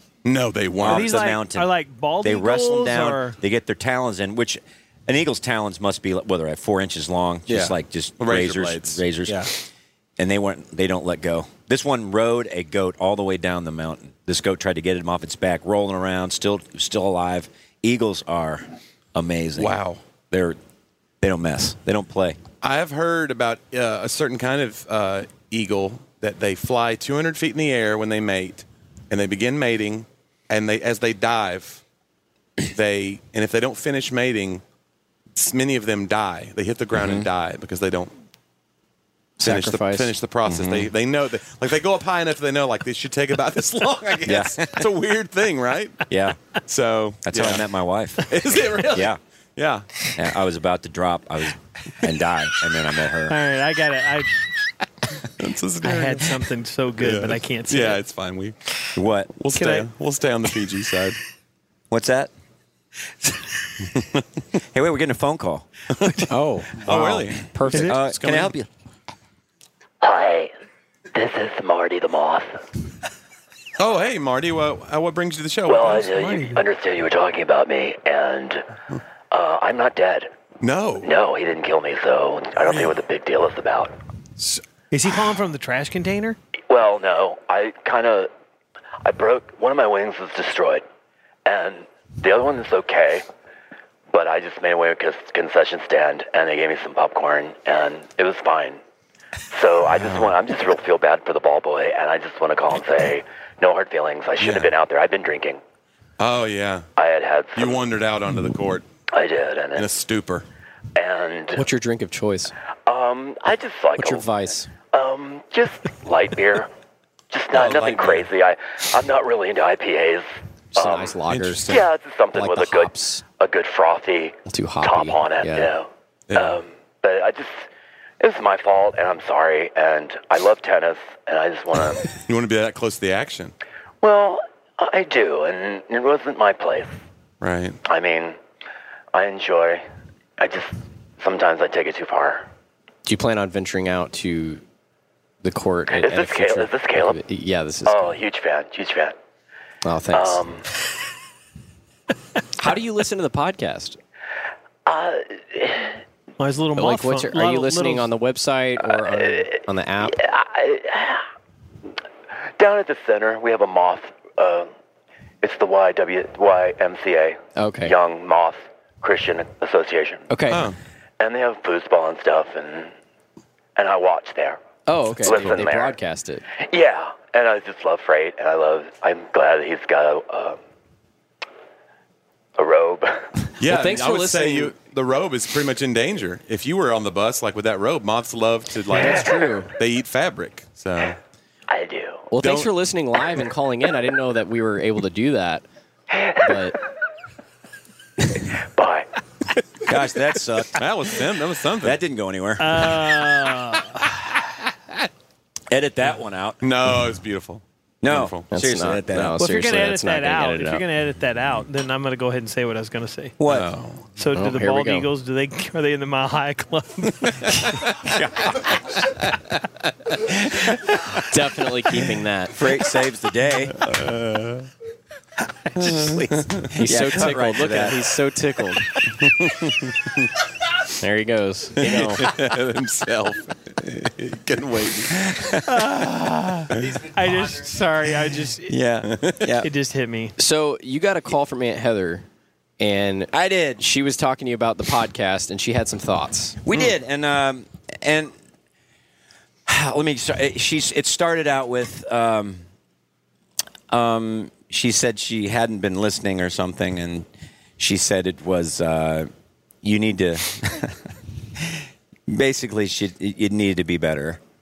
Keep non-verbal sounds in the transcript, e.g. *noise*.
No, they Are off weren't. these the like- mountain. are like bald They wrestle them eagles, down. or- They get their talons in, which an eagle's talons must be like, well, they're at four inches long, Yeah. just like just Razor razors, blades. razors. Yeah. And they weren't. They don't let go. This one rode a goat all the way down the mountain. This goat tried to get him off its back, rolling around, still still alive. Eagles are amazing. Wow. they're they don't mess. They don't play. I have heard about uh, a certain kind of uh, eagle that they fly 200 feet in the air when they mate, and they begin mating, and they as they dive, they and if they don't finish mating, s- many of them die. They hit the ground and die because they don't finish the, Sacrifice. finish the process. They they know that like they go up high enough they know like this should take about this *laughs* long. I guess it's a weird thing, right? Yeah, *laughs* So that's yeah. how I met my wife. *laughs* Is it really? Yeah. yeah. And I was about to drop. I was and die, and then I met *laughs* her. All right, I got it. I That's his I narrative. had something so good, Yeah, but I it's- can't say Yeah, it. it's fine. We What? we'll Can stay I- we'll stay on the PG side. *laughs* *laughs* What's that? hey, wait, we're getting a phone call. Oh, *laughs* Oh, really? perfect. Uh, It's can I coming. help you? Hi, this is Marty the Moth. Oh, hey, Marty. What uh, what brings you to the show? Well, I What's uh, Marty? you understood you were talking about me, and uh, I'm not dead. no. No, he didn't kill me, so I don't know what the big deal is about. Is he calling from the trash container? Well, no, I kind of, I broke one of my wings was destroyed, and the other one is okay. But I just made a way to a concession stand, and they gave me some popcorn, and it was fine. So I just want, I'm just real feel bad for the ball boy, and I just want to call and say, no hard feelings. I shouldn't have Yeah. been out there. I've been drinking. Oh, yeah. I had had You some, wandered out onto the court I did, and in a it, stupor. and What's your drink of choice? um, I just like What's your a- vice? Um, just *laughs* light beer. Just not Oh, light nothing beer. crazy. I I'm not really into IPAs. Just a Um, nice lagers. interesting. yeah, just something Like with the a good hops. a good frothy Too hoppy, top on it. yeah. You know. Yeah. Um, but I just it was my fault, and I'm sorry. And I love tennis, and I *laughs* just want to. You want to be that close to the action, well, I do, and it wasn't my place. right? I mean, I enjoy. I just sometimes I take it too far. Do you plan on venturing out to the court? Is this Caleb- is this Caleb? Yeah, this is. Oh, huge fan, huge fan. Oh, thanks. Um, How do you listen to the podcast? Uh, *sighs* Well, his little Like, moth what's phone- your, are you little- listening little- on the website or on, Uh, on the app? *sighs* Down at the center, we have a moth. Uh, it's the YW, YMCA, Okay. Young Moth Christian Association, Okay. Oh, and they have foosball and stuff, and and I watch there. Oh, okay. Listen they there. broadcast it. Yeah, and I just love Freight, and I love. I'm glad that he's got a uh, a robe. yeah. Well, thanks I for would say listening. you, the robe is pretty much in danger. If you were on the bus, like with that robe, moths love to like. That's true. They eat fabric, so I do. Well, thanks Don't- for listening live and calling in. I didn't know that we were able to do that. *laughs* But Bye. Gosh, that sucked. that was them. That was something. That didn't go anywhere. Oh. Edit that one out. no, it's beautiful. No, Beautiful. That's seriously, not- edit that no, *laughs* out. Well, if you're Seriously, gonna edit that's not that gonna get out, it if out. you're gonna edit that out, then I'm gonna go ahead and say what I was gonna say. What? Oh. So, Oh, do the here we bald go. eagles? Do they are they in the Mile High Club? *laughs* definitely keeping that. Freight saves the day. He's Yeah, so cut tickled. right to Look at that. him. He's so tickled. there he goes. You know, *laughs* himself. he couldn't wait. I just sorry, I just it, yeah, yeah. just hit me. So you got a call from Aunt Heather, and I did. she was talking to you about the podcast, and she had some thoughts. We did, and um, and *sighs* let me. Start, it- she's. It started out with. Um, um, she said she hadn't been listening or something, and she said it was. Uh, you need to. *laughs* basically, she it, it needed to be better.